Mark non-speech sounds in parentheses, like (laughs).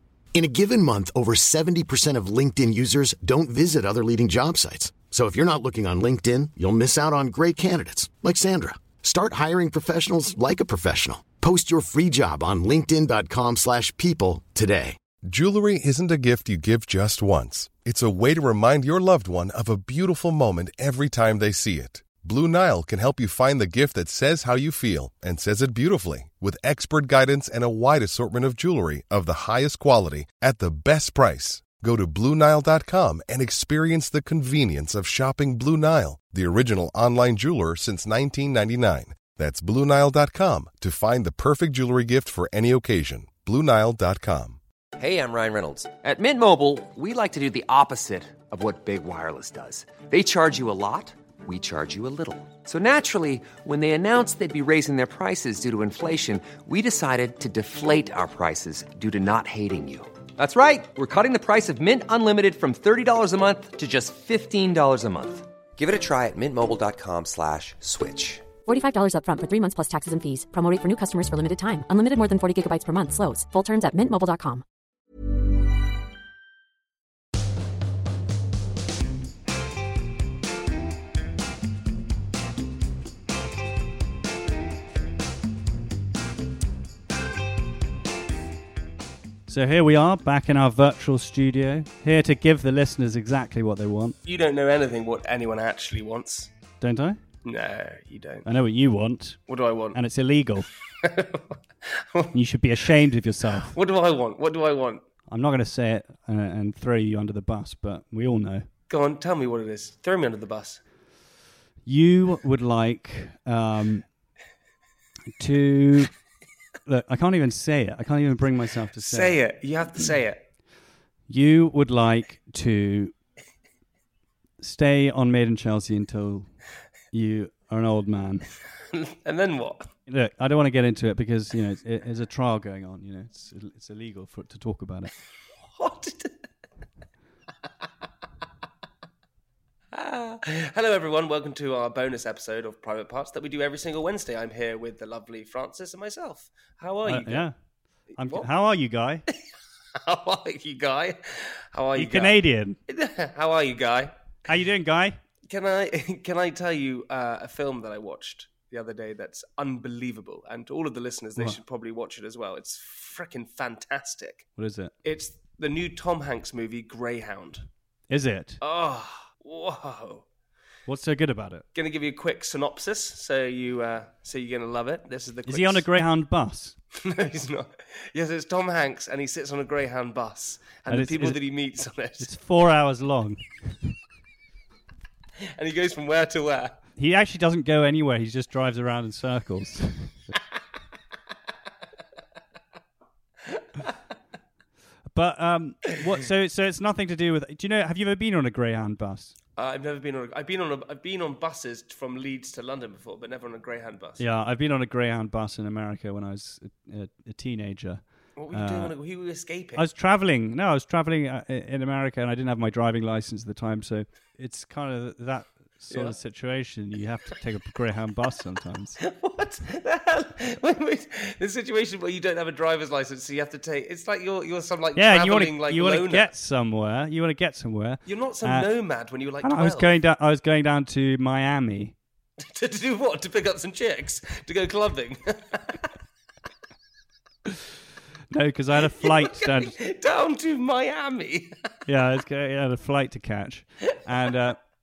In a given month, over 70% of LinkedIn users don't visit other leading job sites. So if you're not looking on LinkedIn, you'll miss out on great candidates like Sandra. Start hiring professionals like a professional. Post your free job on linkedin.com/people slash people today. Jewelry isn't a gift you give just once. It's a way to remind your loved one of a beautiful moment every time they see it. Blue Nile can help you find the gift that says how you feel and says it beautifully with expert guidance and a wide assortment of jewelry of the highest quality at the best price. Go to BlueNile.com and experience the convenience of shopping Blue Nile, the original online jeweler since 1999. That's BlueNile.com to find the perfect jewelry gift for any occasion. BlueNile.com. Hey, I'm Ryan Reynolds. At Mint Mobile, we like to do the opposite of what Big Wireless does. They charge you a lot, we charge you a little. So naturally, when they announced they'd be raising their prices due to inflation, we decided to deflate our prices due to not hating you. That's right. We're cutting the price of Mint Unlimited from $30 a month to just $15 a month. Give it a try at mintmobile.com slash switch. $45 upfront for three months plus taxes and fees. Promo rate for new customers for limited time. Unlimited more than 40 gigabytes per month. Slows. Full terms at mintmobile.com. So here we are, back in our virtual studio, here to give the listeners exactly what they want, You don't know anything what anyone actually wants. don't I? No, you don't. I know what you want, What do I want? Uh, and it's illegal. you should be ashamed of yourself. What do I want? What do I want? I'm not going to say it uh, and throw you under the bus, but we all know. Go on, tell me what it is. Throw me under the bus. You would like um, to. Look, I can't even say it. I can't even bring myself to say, Say it. You have to say it. You would like to stay on Made in Chelsea until you are an old man. And then what? (laughs) Look, I don't want to get into it because you know it's, it, there's a trial going on. You know, it's it's illegal for to talk about it. What? (laughs) Ah. Hello, everyone. Welcome to our bonus episode of Private Parts that we do every single Wednesday. I'm here with the lovely Francis and myself. How are you? Uh, yeah. I'm, What? how are you, guy? (laughs) How are you, guy? How are you, you Canadian? guy? (laughs) How are you, guy? How you doing, guy? Can I (laughs) can I tell you uh, a film that I watched the other day that's unbelievable, and to all of the listeners, they What? should probably watch it as well. It's freaking fantastic. What is it? It's the new Tom Hanks movie Greyhound. Is it? Oh, whoa! What's so good about it? Gonna give you a quick synopsis, so you uh, so you're gonna love it. This is the. Is quick he on a s- Greyhound bus? (laughs) no, he's not. Yes, it's Tom Hanks, and he sits on a Greyhound bus, and, And the it's- people is it- that he meets on it, It's four hours long. and he goes from where to where. He actually doesn't go anywhere. He just drives around in circles. (laughs) but um, what? So so it's nothing to do with. Do you know? Have you ever been on a Greyhound bus? Uh, I've never been on. A, I've been on. A, I've been on buses from Leeds to London before, but never on a Greyhound bus. Yeah, I've been on a Greyhound bus in America when I was a, a, a teenager. What were you doing? On a, who were you escaping? Uh, I was traveling. No, I was traveling uh, i- in America, and I didn't have my driving license at the time. So it's kind of that sort Yeah. of situation. You have to take (laughs) a Greyhound bus sometimes. (laughs) what the hell? (laughs) Wait, wait. The situation where you don't have a driver's license, so you have to take. It's like you're you're some like Yeah, and you want traveling to like you want to loner. get somewhere. You want to get somewhere. You're not some Uh, nomad when you were like and 12. I was going down. I was going down to Miami. to, (laughs) to do what? To pick up some chicks to go clubbing. (laughs) No, because (laughs) I had a flight down. Down to Miami. (laughs) Yeah, I, was going, I had a flight to catch, and uh,